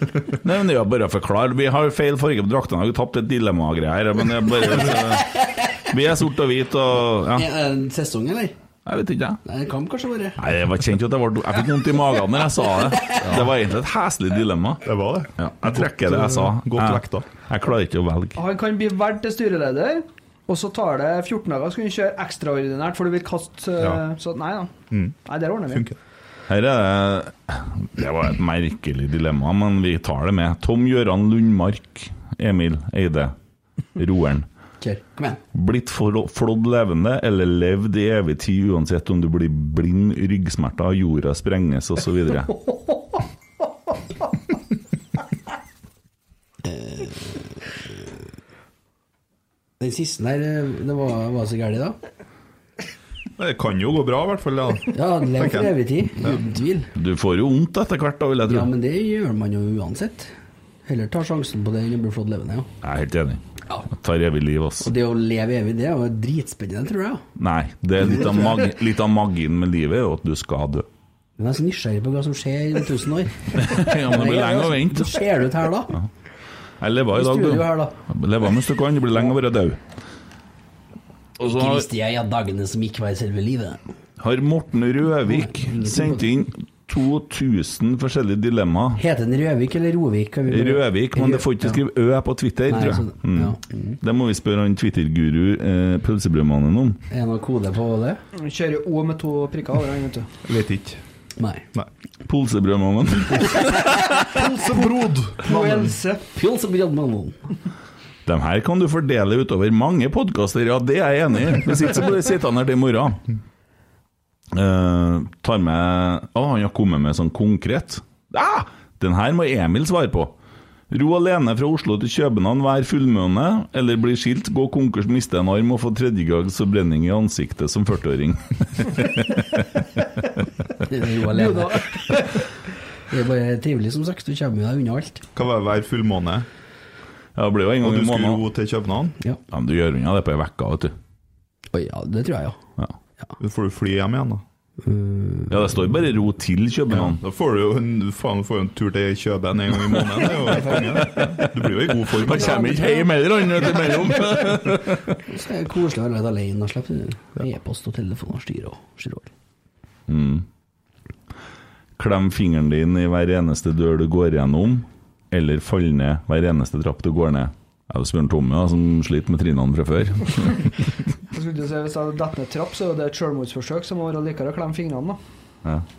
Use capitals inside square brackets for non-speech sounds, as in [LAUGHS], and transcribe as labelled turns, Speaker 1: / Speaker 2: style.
Speaker 1: Nei, men det er bare å forklare. Vi har feil farge på draktene. Vi har jo tapt et dilemma-greier. Men det er bare Vi er sort og hvit og ja.
Speaker 2: Er det en sesong, eller?
Speaker 1: Jeg vet ikke, jeg.
Speaker 2: Nei, Det kan kanskje være.
Speaker 1: Nei, jeg var kjent jo at jeg, var, jeg fikk vondt i magen når jeg sa det. Det var egentlig et heslig dilemma.
Speaker 3: Det var det.
Speaker 1: Ja, jeg trekker det jeg sa.
Speaker 3: eh, Godt
Speaker 1: Jeg-
Speaker 3: vekta.
Speaker 1: Jeg klarer ikke å velge.
Speaker 4: Han kan bli valgt til styreleder, og så tar det 14 dager, så kan du kjøre ekstraordinært, for du vil kaste eh,
Speaker 3: Ja. Mm.
Speaker 4: Så nei da. Nei, der ordner vi.
Speaker 3: Funker.
Speaker 1: Her er det Det var et merkelig dilemma, men vi tar det med. Tom Gøran Lundmark. Emil Eide. Roeren.
Speaker 2: Kjør. Kom igjen.
Speaker 1: Blitt for- flådd levende eller levd i evig tid uansett om du blir blind, ryggsmerter, jorda sprenges osv.
Speaker 3: [LAUGHS]
Speaker 2: Den siste der, eh, det var, var så gærent, da.
Speaker 3: Det kan jo gå bra, i hvert fall. Ja.
Speaker 2: Ja, lev
Speaker 3: Tenker
Speaker 2: for
Speaker 3: jeg.
Speaker 2: evig tid. Uten tvil.
Speaker 1: Du får jo vondt etter hvert, da, vil jeg tro.
Speaker 2: Ja, men det gjør man jo uansett. Heller tar sjansen på det enn å bli flådd levende, ja.
Speaker 1: Jeg er helt enig.
Speaker 2: Ja.
Speaker 1: Jeg tar evig liv, altså.
Speaker 2: Og det å leve evig, det er jo dritspennende, tror jeg. ja.
Speaker 1: Nei, det er litt av, mag litt av magien med livet er jo at du skal dø. [LAUGHS]
Speaker 2: Men jeg er så nysgjerrig på hva som skjer i 1000 år.
Speaker 1: Ja, men det blir lenge å vente.
Speaker 2: Hva skjer det ut her, da?
Speaker 1: Jeg lever i
Speaker 2: Hvis
Speaker 1: dag,
Speaker 2: altså, du er jo
Speaker 1: du.
Speaker 2: her, da.
Speaker 1: Lever mens du kan. Det blir lenge å være død. Og så
Speaker 2: Ikke
Speaker 1: har,
Speaker 2: visste jeg at dagene som gikk var i selve livet.
Speaker 1: har Morten Røvik sendt inn 2000 forskjellige dilemmaer.
Speaker 2: Heter den Røvik eller Rovik? Kan vi-
Speaker 1: Røvik, men det får ikke skrive Ø på Twitter,
Speaker 2: Nei,
Speaker 1: tror jeg.
Speaker 2: sånn,
Speaker 1: Mm.
Speaker 2: ja.
Speaker 1: Det må vi spørre han Twitter-guru eh, Pølsebrødmannen om.
Speaker 2: Er det noen kode på det?
Speaker 4: Vi kjører O med to prikker over den,
Speaker 3: [LAUGHS]
Speaker 4: vet du.
Speaker 3: Vet ikke.
Speaker 2: Nei.
Speaker 3: Nei.
Speaker 1: Pølsebrødmannen.
Speaker 3: [LAUGHS] Brod!
Speaker 4: Poelse.
Speaker 2: Pils og brødmannen.
Speaker 1: De her kan du fordele utover mange podkaster, ja, det er jeg enig i. Hvis ikke så blir det sittende her til i morgen. Eh, tar med Å, han har kommet med sånn konkret. Ah, den her må Emil svare på. Ro alene fra Oslo til København hver fullmåne, eller bli skilt, gå konkurs, miste en arm og få tredjegangs forbrenning i ansiktet som 40-åring.
Speaker 2: Det er jo alene. [LAUGHS] Det er bare trivelig, som sagt. Du kommer deg unna alt.
Speaker 3: Hva var det hver fullmåne?
Speaker 1: [LAUGHS] Ja, det blir jo en
Speaker 3: Og
Speaker 1: gang
Speaker 3: du
Speaker 1: i
Speaker 3: skulle
Speaker 1: måneden.
Speaker 3: ro til København?
Speaker 1: Ja, men du gjør unna det på ei uke, vet du.
Speaker 2: Oi, ja, det tror jeg, ja.
Speaker 1: Ja.
Speaker 3: Får du fly hjem igjen, da?
Speaker 1: ja, det står bare 'ro til København'.
Speaker 3: Da får du jo en, faen, du får jo en tur til København en gang i måneden. Det er jo konge, det. Du blir jo i god form.
Speaker 1: Han kommer ikke hjem heller, han, vet du, imellom.
Speaker 2: Så er det koselig å være litt alene og slippe e-post og telefon og styre og styre over.
Speaker 1: [LAUGHS] Klem fingeren din i hver eneste dør du går gjennom, eller fall ned hver eneste trapp du går ned. Jeg spør Tommy, da, som sliter med trinnene fra før.
Speaker 4: Jeg skulle til å si, Hvis jeg detter ned trapp, så er jo det et selvmordsforsøk, så må det være likere å klemme fingrene, da.
Speaker 1: Ja.